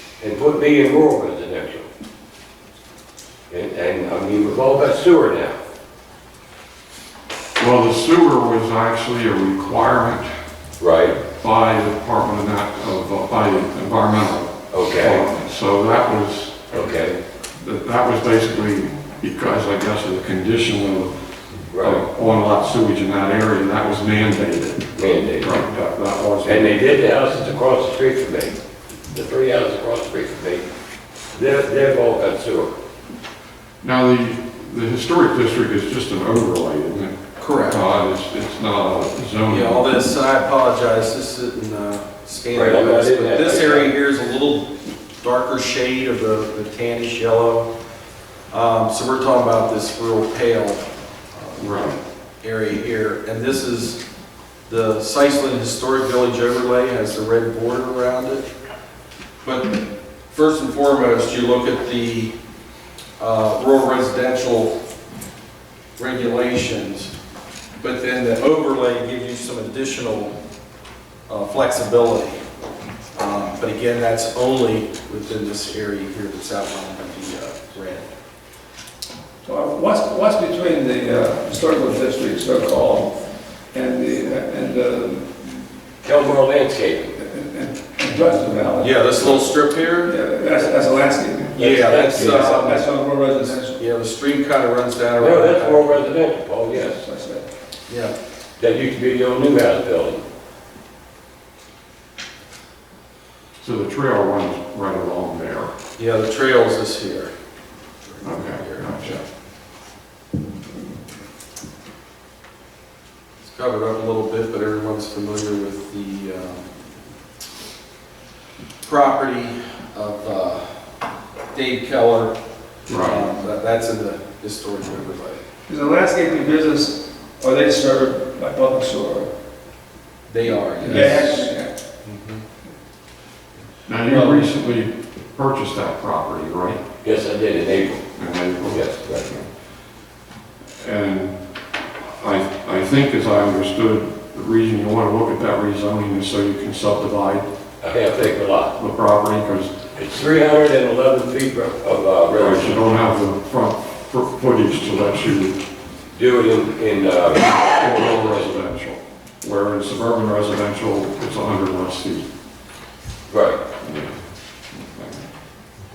and put me in rural residential. And, and, I mean, we've all got sewer now. Well, the sewer was actually a requirement Right. by the Department of, Nat- of, uh, by the environmental. Okay, Department. So that was, okay, that that was basically because, I guess, of the condition of right, on-lot sewage in that area, and that was mandated. mandate. Right, that, that was. And they did the houses across the street from me, the three houses across the street from me. They're, they've all got sewer. Now, the, the historic district is just an overlay, isn't it? Correct. Uh, it's, it's not a zoning. Yeah, all this, I apologize, this isn't uh, Right, scanning, I'm not but in that. this area here is a little darker shade of the the tannish yellow. Um, So we're talking about this real pale uh, Right. area here, and this is, the Sisseton Historic Village overlay has the red border around it. But first and foremost, you look at the uh, rural residential regulations, but then the overlay gives you some additional uh, flexibility. Um, But again, that's only within this area here that's outlined by the uh, red. So uh, What's, what's between the uh, historical district, so-called, and the, and, uh, Kelmore Landscaping. and and Hudson Valley? Yeah, this little strip here, Yeah, That's, that's landscaping. yeah, That's- that's, That's, uh, that's on rural residential. yeah, the stream kind of runs down No, that's around. rural residential, Paul, yes. That's it. Yeah, That used to be the old new house building. So the trail runs right along there. yeah, the trails is here. Okay, gotcha. It's covered up a little bit, but everyone's familiar with the um, property of uh, Dave Keller. Right. Um, that- That's in the historic overlay. Is the landscaping business, are they served by public sewer? They are, yes. Yes. Mhm. Now, you recently purchased that property, right? Yes, I did in April, In April? yes, right. And I, I think, as I understood, the reason you want to look at that rezoning is so you can subdivide A half acre lot. the property, because It's 311 feet of uh, road. you don't have the front fo- footage to let you Do it in, in, uh, go over residential. Where in suburban residential, it's 100 less feet. right.